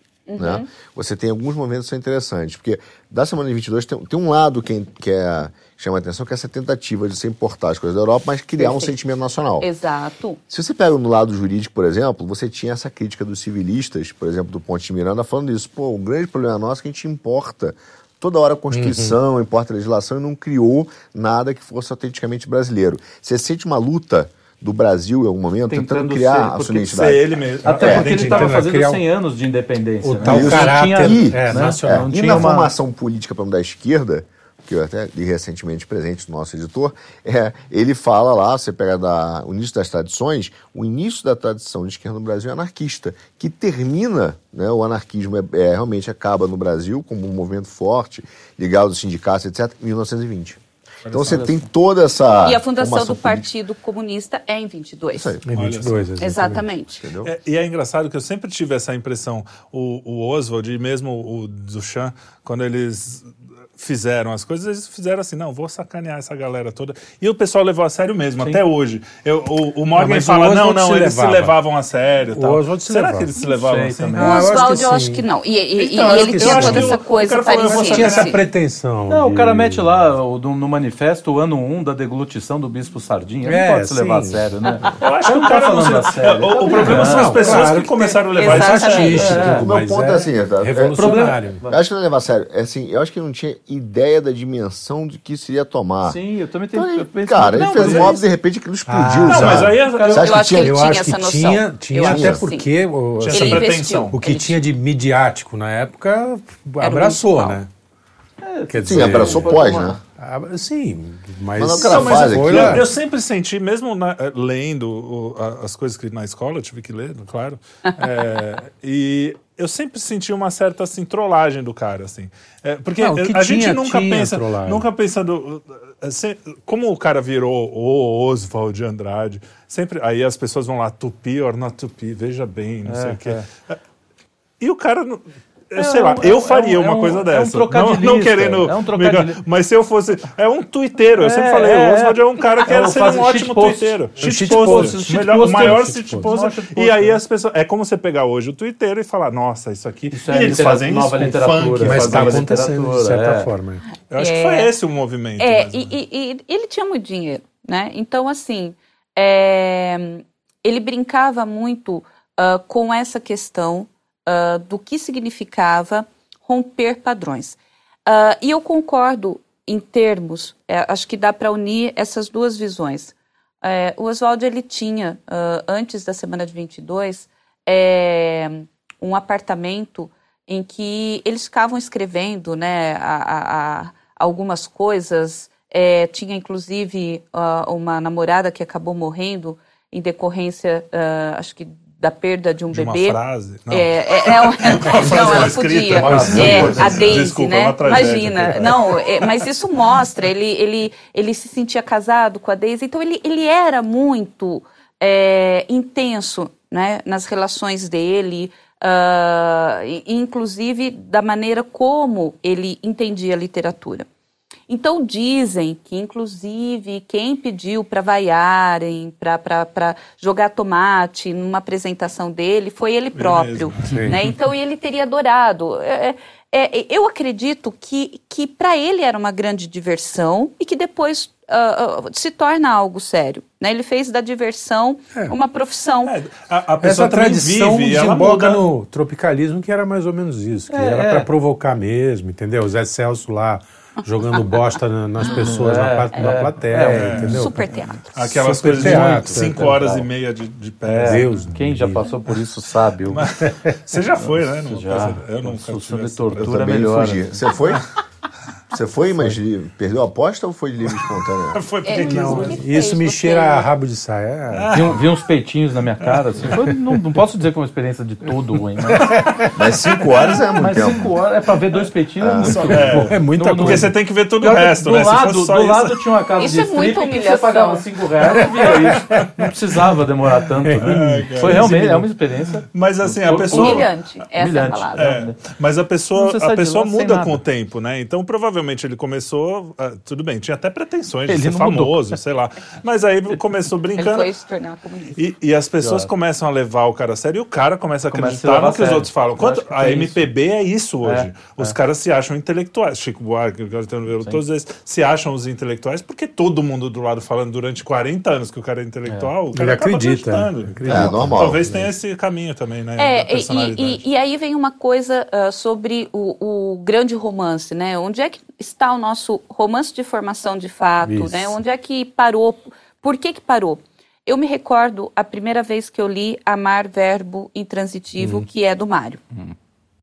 Uhum. né, você tem alguns momentos que são interessantes. Porque da semana de 22 tem, tem um lado que, que é, chama a atenção, que é essa tentativa de você importar as coisas da Europa, mas criar um Perfeito. sentimento nacional. Exato. Se você pega no lado jurídico, por exemplo, você tinha essa crítica dos civilistas, por exemplo, do Ponte de Miranda, falando isso. Pô, o grande problema nosso é que a gente importa toda hora a Constituição, importa a legislação e não criou nada que fosse autenticamente brasileiro. Você sente uma luta do Brasil em algum momento tentando, Tentando criar ser, a porque sua identidade. Ser ele mesmo. Até É, porque ele estava fazendo criar um- 100 anos de independência. O né? tal Isso. caráter E- é, né? nacional. É, Não e tinha na uma... formação política para da esquerda, que eu até li recentemente presente do nosso editor, é, ele fala lá, você pega da, o início das tradições, o início da tradição de esquerda no Brasil é anarquista, que termina, né, o anarquismo é, é, realmente acaba no Brasil como um movimento forte, ligado aos sindicatos, etc., em 1920. Então você tem toda essa. e a fundação do política. Partido Comunista é em 22. Isso aí. Em 22, exatamente. Exatamente. Entendeu? É, e é engraçado que eu sempre tive essa impressão, o, o Oswald e mesmo o Duchamp, quando eles fizeram as coisas, eles fizeram assim, não, vou sacanear essa galera toda. E o pessoal levou a sério mesmo, até hoje. Eu, o, o Morgan mas o fala, não, Oswald não, se eles se levava. levavam a sério. O tal. Oswald se Será levava. que eles se levavam sei assim? também. O eu acho que Oswald, eu acho sim. que não. E, e- Então, e ele tinha toda o- essa o coisa parecida. Tinha essa assim. pretensão. Não, o cara mete lá o- no, no manifesto o ano 1 da deglutição do Bispo Sardinha. É, não pode se levar a sim. sério, né? Eu acho que o Não tá cara não falando a se... sério. É, o, o problema são as Não, pessoas que começaram a levar isso a sério. Artístico, O meu mas ponto é assim? É- revolucionário. Eu acho que não é levar a sério. É assim, eu acho que não tinha ideia da dimensão de que isso iria tomar. Sim, eu também tenho. Então, eu ele- penso- cara, ele Não, fez mas um é óbvio de repente aquilo explodiu. Ah, Não, sabe? mas aí... Eu, Você eu acha acho que tinha- ele Eu tinha acho essa que noção. tinha, tinha Eu até sim. porque o, Tinha Ele essa investiu. pretensão. o que Ele tinha de midiático na época abraçou, municipal. né? Quer Sim, abraçou pós, né? Sim, mas, Mas cara Não, mas faz eu, eu- eu sempre senti, mesmo na- eh, lendo o- a- as coisas que na escola, eu tive que ler, claro, é, e eu sempre senti uma certa assim, trollagem do cara, assim. É, porque Não, a gente tinha- nunca tinha pensa, trollagem. nunca pensando, uh, se- como o cara virou o Oswald de Andrade, sempre, aí as pessoas vão lá, tupi or not tupi, veja bem, não sei o quê. E o cara... Eu É sei lá, é eu faria é um- uma é um- coisa é um dessa. não, não querendo. é um trocadilho. mas se eu fosse. É um tuiteiro, eu sempre falei, é, o Oswald é um cara que é era ser um ótimo shitpost. tuiteiro. É o maior. Shitposter, E aí é. as pessoas. É como você pegar hoje o tuiteiro e falar, nossa, isso aqui. Isso e é eles litera- fazem isso nova literatura. funk. mas fazia acontecendo de certa é. forma. Eu acho que foi esse o movimento. É, e, e- e ele tinha muito dinheiro, né? Então, assim, é, ele brincava muito ah, com essa questão ah, do que significava romper padrões. Ah, e eu concordo em termos, é, acho que dá para unir essas duas visões. É, o Oswaldo, ele tinha, ah, antes da semana de 22, é, um apartamento em que eles ficavam escrevendo né, a- a- a- algumas coisas. É, tinha, inclusive, ah, uma namorada que acabou morrendo em decorrência, ah, acho que, da perda de um De uma bebê. frase. Não. É, é, é frase não, ela escrita, podia. mas- É, a Daisy, é né? uma. Imagina. Não, é, mas isso mostra, ele, ele, ele se sentia casado com a Daisy, então ele, ele era muito é, intenso né, nas relações dele, e- inclusive da maneira como ele entendia a literatura. Então dizem que, inclusive, quem pediu para vaiarem, para jogar tomate numa apresentação dele, foi ele próprio. Né? Então ele teria adorado. É, é, é, eu acredito que, que para ele era uma grande diversão e que depois ah, ah, se torna algo sério. Né? Ele fez da diversão É. uma profissão. É, a, a pessoa Essa tradição vive, desemboca no tropicalismo, que era mais ou menos isso, que É, era é. para provocar mesmo, entendeu? O Zé Celso lá jogando bosta na- nas pessoas na, É, na é. plateia, É, entendeu? Super teatro. Aquelas Super coisas de teatro, cinco é, horas e meia de, de pé. É, Deus quem já me passou por isso sabe. o- Você já foi, né? Numa Já. coisa- Eu nunca tive de tortura melhor. fugi. Você foi? Você foi, mas perdeu a aposta ou foi de livre espontânea? Foi porque É, quis, não, né? que fez Isso me cheira né? a rabo de saia. Vi, um- vi uns peitinhos na minha cara. Assim, foi- não, não posso dizer que foi uma experiência de tudo ruim, mas, Mas cinco horas é muito mas tempo. cinco horas é pra ver dois peitinhos. é muito é, É muita Não- não- Porque você tem que ver todo o resto, do né? Lado, do isso- lado tinha uma casa Isso de é strip que você pagava 5 reais e via isso. Não precisava demorar tanto. Né? cara. Foi realmente é uma experiência Mas assim, a pessoa. Humilhante, essa é a Humilhante. palavra. É, mas a Não pessoa, a pessoa muda com o tempo, né? Então, provavelmente ele começou. ah, tudo bem, tinha até pretensões de Ele ser não mudou. famoso, sei lá. Mas aí começou Ele brincando. foi se tornar comunista. E, e as pessoas Pior. começar a levar o cara a sério e o cara começa a Começa a acreditar levar no a que os outros falam. Quanto a MPB é isso hoje. É, os caras se acham intelectuais. Chico Buarque, todos eles se acham os intelectuais porque todo mundo do lado falando durante 40 anos que o cara é intelectual, o cara Ele acaba acredita, né? É, normal. Talvez tenha esse caminho também, né? É, e- e, e, aí vem uma coisa ah, sobre o, o grande romance, né? Onde é que está o nosso romance de formação de fato, né? Onde é que parou? Por que que parou? Eu me recordo a primeira vez que eu li Amar Verbo Intransitivo, Uhum. que é do Mário.